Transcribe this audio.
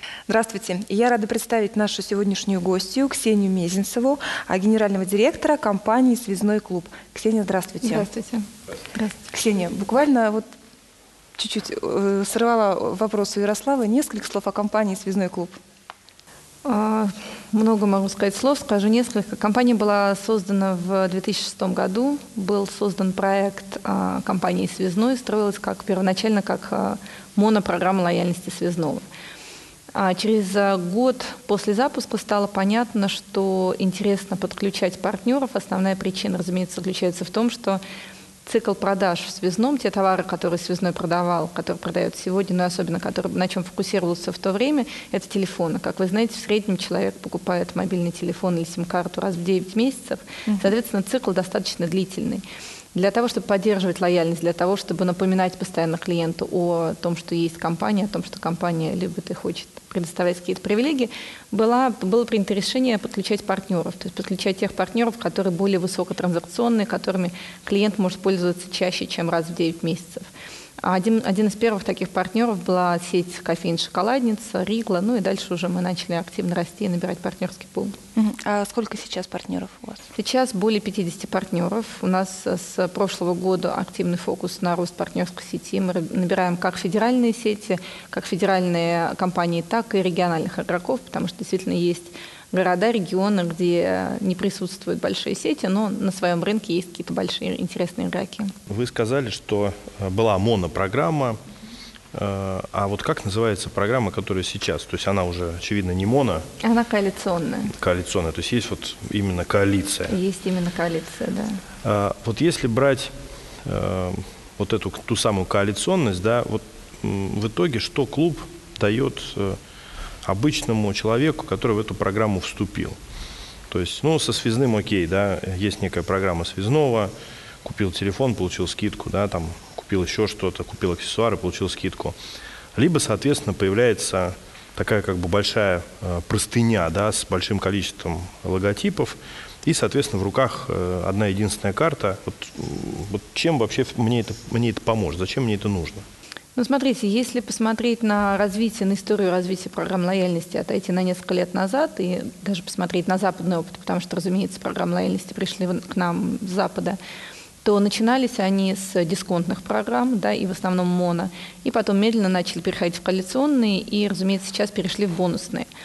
Здравствуйте. Я рада представить нашу сегодняшнюю гостью Ксению Мезенцеву, а генерального директора компании «Связной клуб». Ксения, здравствуйте. Здравствуйте. Здравствуйте. Ксения, буквально вот чуть-чуть э, сорвала вопрос у Ярослава. Несколько слов о компании «Связной клуб». Много могу сказать слов, скажу несколько. Компания была создана в 2006 году. Был создан проект а, компании «Связной». Строилась как, первоначально как а, монопрограмма лояльности связного. А через год после запуска стало понятно, что интересно подключать партнеров. Основная причина, разумеется, заключается в том, что цикл продаж в связном, те товары, которые связной продавал, которые продает сегодня, но особенно который, на чем фокусировался в то время, это телефоны. Как вы знаете, в среднем человек покупает мобильный телефон или сим-карту раз в 9 месяцев. Соответственно, цикл достаточно длительный. Для того, чтобы поддерживать лояльность, для того, чтобы напоминать постоянно клиенту о том, что есть компания, о том, что компания любит и хочет предоставлять какие-то привилегии, было, было принято решение подключать партнеров, то есть подключать тех партнеров, которые более высокотранзакционные, которыми клиент может пользоваться чаще, чем раз в 9 месяцев. Один, один из первых таких партнеров была сеть кофеин «Шоколадница», «Ригла», ну и дальше уже мы начали активно расти и набирать партнерский пул. А сколько сейчас партнеров у вас? Сейчас более 50 партнеров. У нас с прошлого года активный фокус на рост партнерской сети. Мы набираем как федеральные сети, как федеральные компании, так и региональных игроков, потому что действительно есть города, регионы, где не присутствуют большие сети, но на своем рынке есть какие-то большие интересные игроки. Вы сказали, что э, была монопрограмма, э, а вот как называется программа, которая сейчас? То есть она уже, очевидно, не моно. Она коалиционная. Коалиционная, то есть есть вот именно коалиция. Есть именно коалиция, да. Вот если брать э, вот эту ту самую коалиционность, да, вот в итоге что клуб дает обычному человеку, который в эту программу вступил. То есть, ну, со связным окей, да, есть некая программа связного, купил телефон, получил скидку, да, там, купил еще что-то, купил аксессуары, получил скидку. Либо, соответственно, появляется такая как бы большая э, простыня, да, с большим количеством логотипов, и, соответственно, в руках э, одна единственная карта. Вот, вот чем вообще мне это, мне это поможет, зачем мне это нужно? Ну, смотрите, если посмотреть на развитие, на историю развития программ лояльности, отойти на несколько лет назад и даже посмотреть на западный опыт, потому что, разумеется, программы лояльности пришли к нам с Запада, то начинались они с дисконтных программ, да, и в основном моно, и потом медленно начали переходить в коалиционные, и, разумеется, сейчас перешли в бонусные.